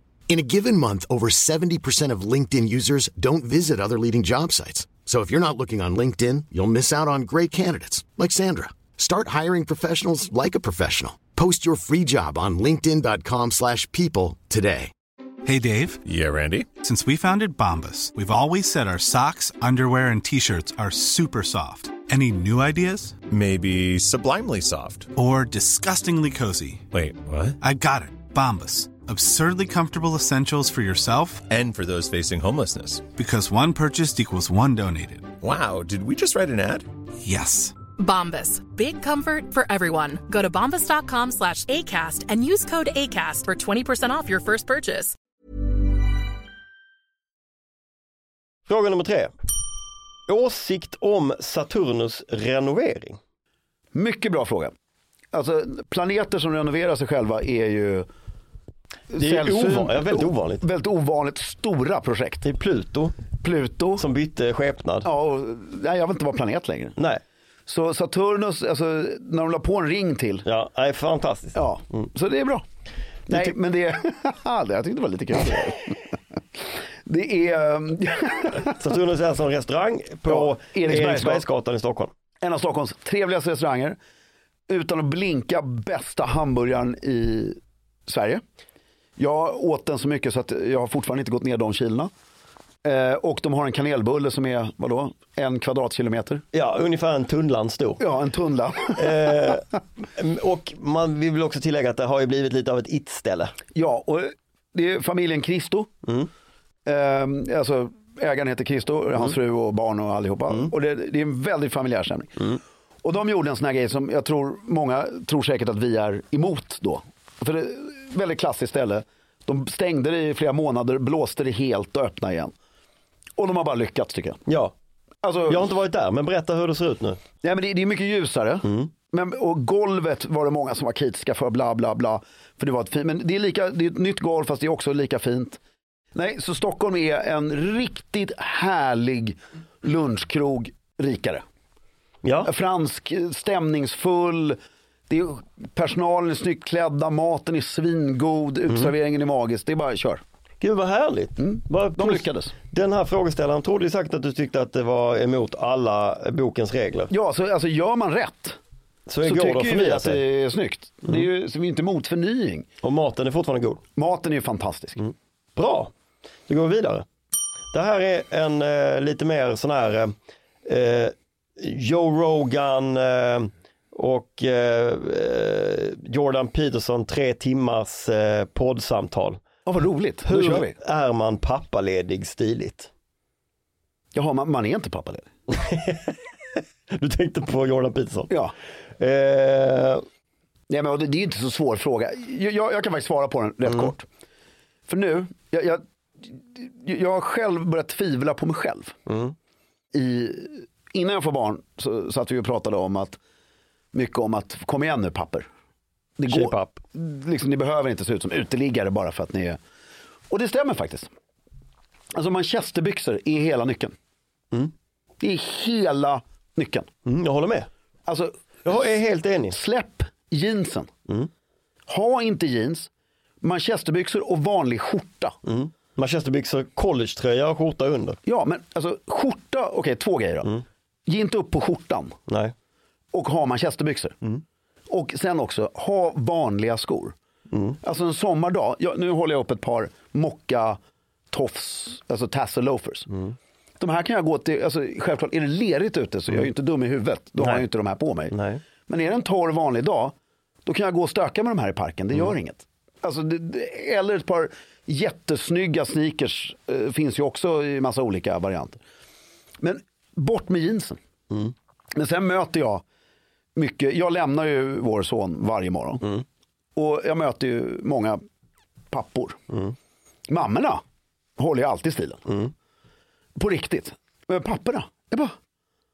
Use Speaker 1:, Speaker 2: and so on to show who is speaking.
Speaker 1: In a given month, over 70% of LinkedIn users don't visit other leading job sites. So if you're not looking on LinkedIn, you'll miss out on great candidates like Sandra. Start hiring professionals like a professional. Post your free job on linkedin.com/people slash people today.
Speaker 2: Hey Dave,
Speaker 3: Yeah, Randy.
Speaker 2: since we founded Bombus, we've always said our socks, underwear, and t shirts are super soft. Any new ideas?
Speaker 3: Maybe sublimely soft.
Speaker 2: Or disgustingly cozy?
Speaker 3: Wait, what?
Speaker 2: I got it, Bombus. Absurdly comfortable essentials for yourself
Speaker 3: And for those facing homelessness.
Speaker 2: because one purchased equals one donated.
Speaker 3: Wow, did we just write an ad?
Speaker 2: Yes.
Speaker 4: Bombas. Big comfort for everyone. Go to bombas.com slash ACAST and use code ACAST for 20% off your first purchase.
Speaker 5: Fråga nummer tre. Åsikt om Saturnus renovering.
Speaker 6: Mycket bra fråga. Alltså, planeter som renoverar sig själva är ju
Speaker 5: Det är
Speaker 6: sällsynt-
Speaker 5: ovan, ja, väldigt ovanligt.
Speaker 6: väldigt ovanligt stora projekt.
Speaker 5: Det är Pluto
Speaker 6: Pluto,
Speaker 5: som bytte skepnad.
Speaker 6: ja, och, nej, jag vill inte vara planet längre.
Speaker 5: Nej,
Speaker 6: Så Saturnus, alltså, när de la på en ring till,
Speaker 5: ja, nej, fantastiskt.
Speaker 6: ja, så det är bra. Nej, men det, det jag tyckte det var lite kul. det är um,
Speaker 5: Saturnus är alltså en restaurang på
Speaker 6: Ja, Eriksbergsgatan.
Speaker 5: Eriksbergsgatan i Stockholm.
Speaker 6: en av Stockholms trevligaste restauranger. Utan att blinka bästa hamburgaren i Sverige. Jag åt den så mycket så att jag har fortfarande inte gått ner de kilorna. Eh, och de har en kanelbulle som är, vadå, en kvadratkilometer.
Speaker 5: Ja, ungefär en tunnland stor.
Speaker 6: Ja, en tunnla.
Speaker 5: Eh, och man vi vill också tillägga att det har ju blivit lite av ett it-ställe.
Speaker 6: ja, och det är familjen Kristo. Eh, alltså ägaren heter Kristo, hans fru och barn och allihopa. Och det, det är en väldigt familjär stämning. Och de gjorde en sån här grej som jag tror många tror säkert att vi är emot då. För det är ett väldigt klassiskt ställe. De stängde det i flera månader, blåste det helt och öppnade igen. Och de har bara lyckats tycker jag.
Speaker 5: Ja,
Speaker 6: Alltså,
Speaker 5: jag har inte varit där, men berätta hur det ser ut nu.
Speaker 6: Nej, men det, det är mycket ljusare.
Speaker 5: Mm.
Speaker 6: Men, och golvet var det många som var kritiska för, bla bla bla. För det var ett fint, men det är, lika, det är ett nytt golv fast det är också lika fint. Nej, så Stockholm är en riktigt härlig lunchkrog rikare.
Speaker 5: Ja,
Speaker 6: Fransk, eh, stämningsfull, det är, personalen är snyggt klädda, maten är svingod,
Speaker 5: Mm.
Speaker 6: utserveringen är magisk. Det är bara kör.
Speaker 5: gud vad härligt. Vad
Speaker 6: Mm. De
Speaker 5: pos-
Speaker 6: lyckades.
Speaker 5: Den här frågeställaren trodde ju säkert att du tyckte att det var emot alla bokens regler.
Speaker 6: Ja, så, alltså gör man rätt
Speaker 5: Så,
Speaker 6: så
Speaker 5: det går det att
Speaker 6: tycker ju vi
Speaker 5: förnya
Speaker 6: att
Speaker 5: sig. Mm.
Speaker 6: det är snyggt. Det är ju, så vi är inte emot förnying.
Speaker 5: Och maten är fortfarande god.
Speaker 6: Maten är ju
Speaker 5: Mm.
Speaker 6: fantastisk.
Speaker 5: Bra, då går vi vidare. Det här är en eh, lite mer sån här eh, Joe Rogan eh, och eh, eh, Jordan Peterson tre timmars eh, poddsamtal.
Speaker 6: Ja, vad roligt, då kör vi.
Speaker 5: Hur är man pappaledig stiligt?
Speaker 6: Jaha, man, man är inte pappaledig.
Speaker 5: Du tänkte på Jordan Peterson.
Speaker 6: Ja.
Speaker 5: Eh,
Speaker 6: Nej, men det, det är ju inte så svår fråga. Jag, jag, jag kan faktiskt svara på den rätt kort. För nu, jag, jag, jag har själv börjat tvivla på mig själv. I, innan jag får barn så satt vi och pratade om att, mycket om att kom igen nu papper. Det
Speaker 5: Shape up.
Speaker 6: liksom, ni behöver inte se ut som uteliggare bara för att ni är... Och det stämmer faktiskt. Alltså manchesterbyxor är hela nyckeln. Det är hela nyckeln.
Speaker 5: mm, jag håller med.
Speaker 6: Alltså
Speaker 5: Jag är helt enig.
Speaker 6: Släpp jeansen. Ha inte jeans, manchesterbyxor och vanlig skjorta.
Speaker 5: Manchesterbyxor, collegetröja och skjorta under.
Speaker 6: Ja, men alltså skjorta, okej två grejer då. Ge inte upp på skjortan
Speaker 5: Nej.
Speaker 6: och ha manchesterbyxor. Och sen också, ha vanliga skor. Alltså en sommardag, ja, nu håller jag upp ett par mocka tofs, alltså tassel loafers. De här kan jag gå till, alltså, självklart är det lerigt ute så jag är ju inte dum i huvudet, då har jag ju inte de här på mig.
Speaker 5: Nej.
Speaker 6: Men är det en torr vanlig dag, då kan jag gå och stöka med de här i parken, det gör inget. Alltså, det, det, eller ett par jättesnygga sneakers, eh, finns ju också i massa olika varianter. Men bort med jeansen. Men sen möter jag mycket, jag lämnar ju vår son varje morgon. Och jag möter ju många pappor. Mammorna håller ju alltid stilen. På riktigt. Men papporna, jag bara.